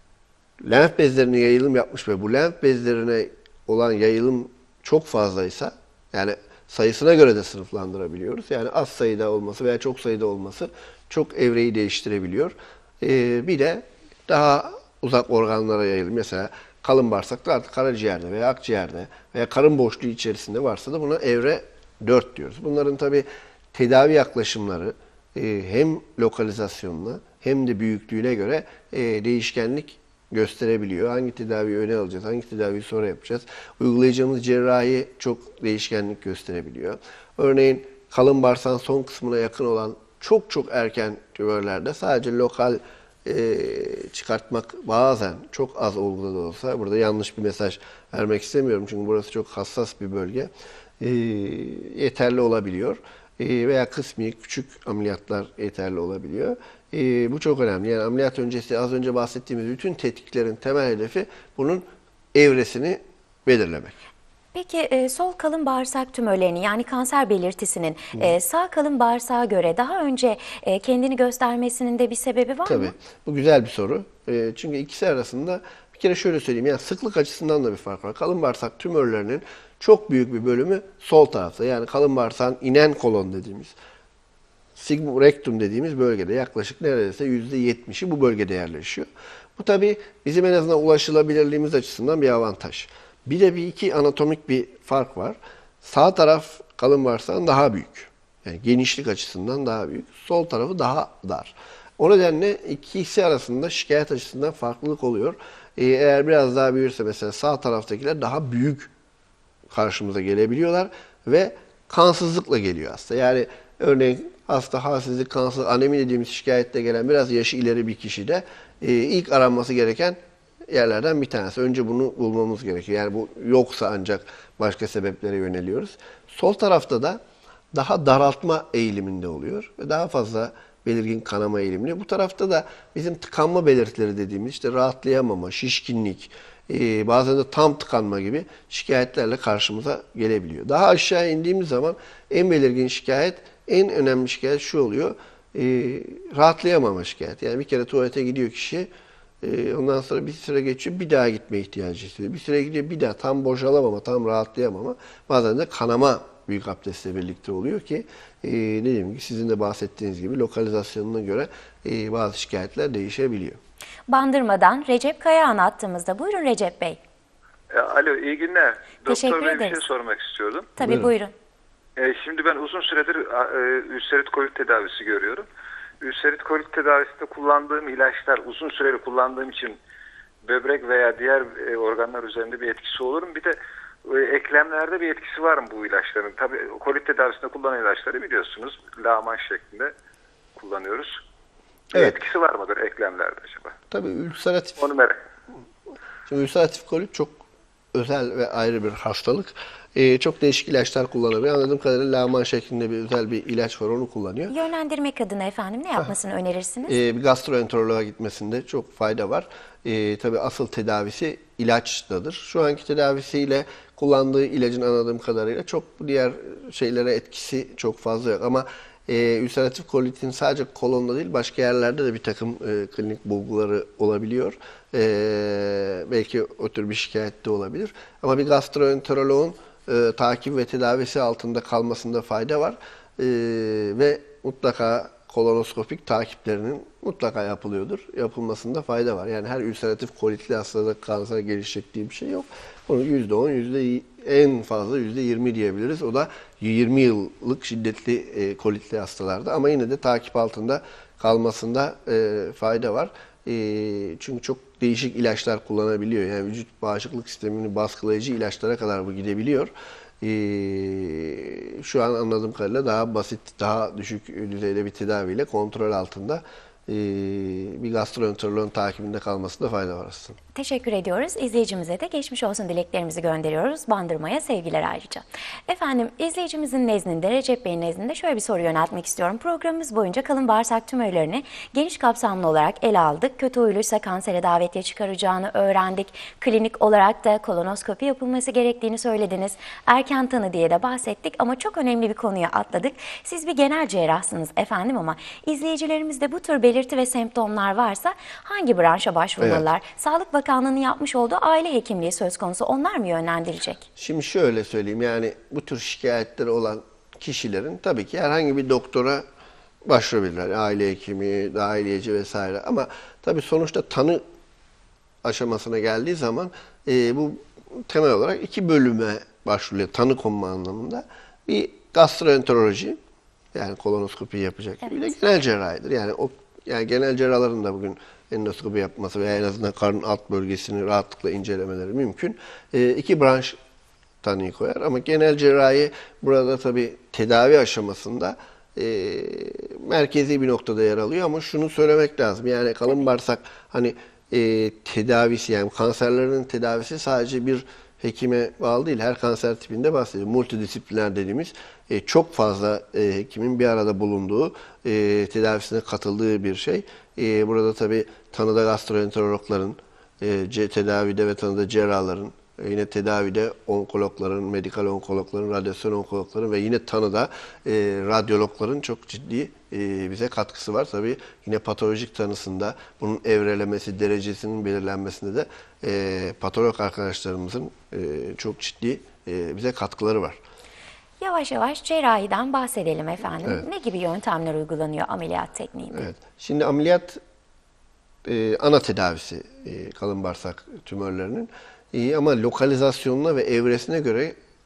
lenf bezlerine yayılım yapmış ve bu lenf bezlerine olan yayılım çok fazlaysa yani sayısına göre de sınıflandırabiliyoruz. Yani az sayıda olması veya çok sayıda olması çok evreyi değiştirebiliyor. Ee, bir de daha uzak organlara yayılım. Mesela kalın bağırsakta artık karaciğerde veya akciğerde veya karın boşluğu içerisinde varsa da buna evre 4 diyoruz. Bunların tabi tedavi yaklaşımları e, hem lokalizasyonuna hem de büyüklüğüne göre e, değişkenlik gösterebiliyor. Hangi tedaviyi öne alacağız, hangi tedaviyi sonra yapacağız. Uygulayacağımız cerrahi çok değişkenlik gösterebiliyor. Örneğin kalın bağırsağın son kısmına yakın olan çok çok erken tümörlerde sadece lokal e, çıkartmak bazen çok az olguda da olsa, burada yanlış bir mesaj vermek istemiyorum çünkü burası çok hassas bir bölge, yeterli olabiliyor. E, veya kısmi küçük ameliyatlar yeterli olabiliyor. E, bu çok önemli. Yani ameliyat öncesi az önce bahsettiğimiz bütün tetkiklerin temel hedefi bunun evresini belirlemek. Peki e, sol kalın bağırsak tümörlerinin yani kanser belirtisinin e, sağ kalın bağırsağa göre daha önce e, kendini göstermesinin de bir sebebi var Tabii. mı? Bu güzel bir soru. Ee, çünkü ikisi arasında bir kere şöyle söyleyeyim. Yani sıklık açısından da bir fark var. Kalın bağırsak tümörlerinin çok büyük bir bölümü sol tarafta. Yani kalın bağırsağın inen kolon dediğimiz sigmoid rectum dediğimiz bölgede yaklaşık neredeyse %70'i bu bölgede yerleşiyor. Bu tabii bizim en azından ulaşılabilirliğimiz açısından bir avantaj. Bir de bir iki anatomik bir fark var. Sağ taraf kalın bağırsağın daha büyük. Yani genişlik açısından daha büyük. Sol tarafı daha dar. O nedenle ikisi arasında şikayet açısından farklılık oluyor. Ee, eğer biraz daha büyürse mesela sağ taraftakiler daha büyük karşımıza gelebiliyorlar ve kansızlıkla geliyor hasta. Yani örneğin hasta halsizlik, kansızlık, anemi dediğimiz şikayette gelen biraz yaşı ileri bir kişide e, ilk aranması gereken yerlerden bir tanesi. Önce bunu bulmamız gerekiyor. Yani bu yoksa ancak başka sebeplere yöneliyoruz. Sol tarafta da daha daraltma eğiliminde oluyor ve daha fazla belirgin kanama eğilimli. Bu tarafta da bizim tıkanma belirtileri dediğimiz işte rahatlayamama, şişkinlik, e, bazen de tam tıkanma gibi şikayetlerle karşımıza gelebiliyor. Daha aşağı indiğimiz zaman en belirgin şikayet, en önemli şikayet şu oluyor. E, rahatlayamama şikayet. Yani bir kere tuvalete gidiyor kişi, e, ondan sonra bir süre geçiyor, bir daha gitme ihtiyacı hissediyor. Bir süre gidiyor, bir daha tam boşalamama, tam rahatlayamama, bazen de kanama büyük abdestle birlikte oluyor ki e, dediğim gibi sizin de bahsettiğiniz gibi lokalizasyonuna göre e, bazı şikayetler değişebiliyor. Bandırmadan Recep Kaya anlattığımızda. Buyurun Recep Bey. E, Alo, iyi günler. Teşekkür Doktor Bey bir ederiz. şey sormak istiyordum. Tabii Buyurun. buyurun. E, şimdi ben uzun süredir e, ülserit kolit tedavisi görüyorum. Ülserit kolit tedavisinde kullandığım ilaçlar uzun süreli kullandığım için böbrek veya diğer e, organlar üzerinde bir etkisi olur mu? Bir de e, eklemlerde bir etkisi var mı bu ilaçların? Tabii kolit tedavisinde kullanılan ilaçları biliyorsunuz laman şeklinde kullanıyoruz. Bir Evet. etkisi var mıdır eklemlerde acaba? Tabii ülseratif Onu merak Şimdi ülseratif kolit çok özel ve ayrı bir hastalık. Ee, çok değişik ilaçlar kullanabiliyor. Anladığım kadarıyla laman şeklinde bir özel bir ilaç var onu kullanıyor. Yönlendirmek adına efendim ne yapmasını önerirsiniz? Ee, bir gastroenteroloğa gitmesinde çok fayda var. Ee, tabii asıl tedavisi ilaçtadır. Şu anki tedavisiyle kullandığı ilacın anladığım kadarıyla çok diğer şeylere etkisi çok fazla yok. Ama e, ülseratif kolitin sadece kolonda değil başka yerlerde de bir takım e, klinik bulguları olabiliyor. E, belki o tür bir şikayet de olabilir. Ama bir gastroenteroloğun e, takip ve tedavisi altında kalmasında fayda var. E, ve mutlaka kolonoskopik takiplerinin mutlaka yapılıyordur. Yapılmasında fayda var. Yani her ülseratif kolitli hastada kanser gelişecek diye bir şey yok. Bunu %10, yüzde en fazla %20 diyebiliriz. O da 20 yıllık şiddetli e, kolitli hastalarda. Ama yine de takip altında kalmasında e, fayda var. E, çünkü çok değişik ilaçlar kullanabiliyor. Yani vücut bağışıklık sistemini baskılayıcı ilaçlara kadar bu gidebiliyor. Ee, şu an anladığım kadarıyla daha basit, daha düşük düzeyde bir tedaviyle kontrol altında ee, bir gastroenteroloğun takibinde kalmasında fayda var aslında. Teşekkür ediyoruz. İzleyicimize de geçmiş olsun dileklerimizi gönderiyoruz. Bandırmaya sevgiler ayrıca. Efendim izleyicimizin nezdinde, Recep Bey'in nezdinde şöyle bir soru yöneltmek istiyorum. Programımız boyunca kalın bağırsak tümörlerini geniş kapsamlı olarak ele aldık. Kötü huyluysa kansere davetiye çıkaracağını öğrendik. Klinik olarak da kolonoskopi yapılması gerektiğini söylediniz. Erken tanı diye de bahsettik ama çok önemli bir konuya atladık. Siz bir genel cerrahsınız efendim ama izleyicilerimizde bu tür belirti ve semptomlar varsa hangi branşa başvurmalılar? Sağlık Bakanlığı'nın yapmış olduğu aile hekimliği söz konusu. Onlar mı yönlendirecek? Şimdi şöyle söyleyeyim yani bu tür şikayetleri olan kişilerin tabii ki herhangi bir doktora başvurabilirler. Aile hekimi, dahiliyeci vesaire. Ama tabii sonuçta tanı aşamasına geldiği zaman e, bu temel olarak iki bölüme başvuruyor tanı konma anlamında. Bir gastroenteroloji yani kolonoskopi yapacak gibi bir de genel cerrahidir. Yani o yani genel cerrahların da bugün endoskopi yapması veya en azından karnın alt bölgesini rahatlıkla incelemeleri mümkün. E, iki branş tanıyı koyar ama genel cerrahi burada tabii tedavi aşamasında e, merkezi bir noktada yer alıyor ama şunu söylemek lazım. Yani kalın bağırsak hani e, tedavisi yani kanserlerin tedavisi sadece bir hekime bağlı değil. Her kanser tipinde bahsediyor. Multidisipliner dediğimiz e, çok fazla e, hekimin bir arada bulunduğu, e, tedavisine katıldığı bir şey. E, burada tabii tanıda gastroenterologların, e, tedavide ve tanıda cerrahların, E, Yine tedavide onkologların, medikal onkologların, radyasyon onkologların ve yine tanıda e, radyologların çok ciddi e, bize katkısı var. Tabii yine patolojik tanısında bunun evrelemesi, derecesinin belirlenmesinde de e, patolog arkadaşlarımızın e, çok ciddi e, bize katkıları var. Yavaş yavaş cerrahiden bahsedelim efendim. Evet. Ne gibi yöntemler uygulanıyor ameliyat tekniğinde? Evet. Şimdi ameliyat e, ana tedavisi e, kalın bağırsak tümörlerinin E, ama lokalizasyonuna ve evresine göre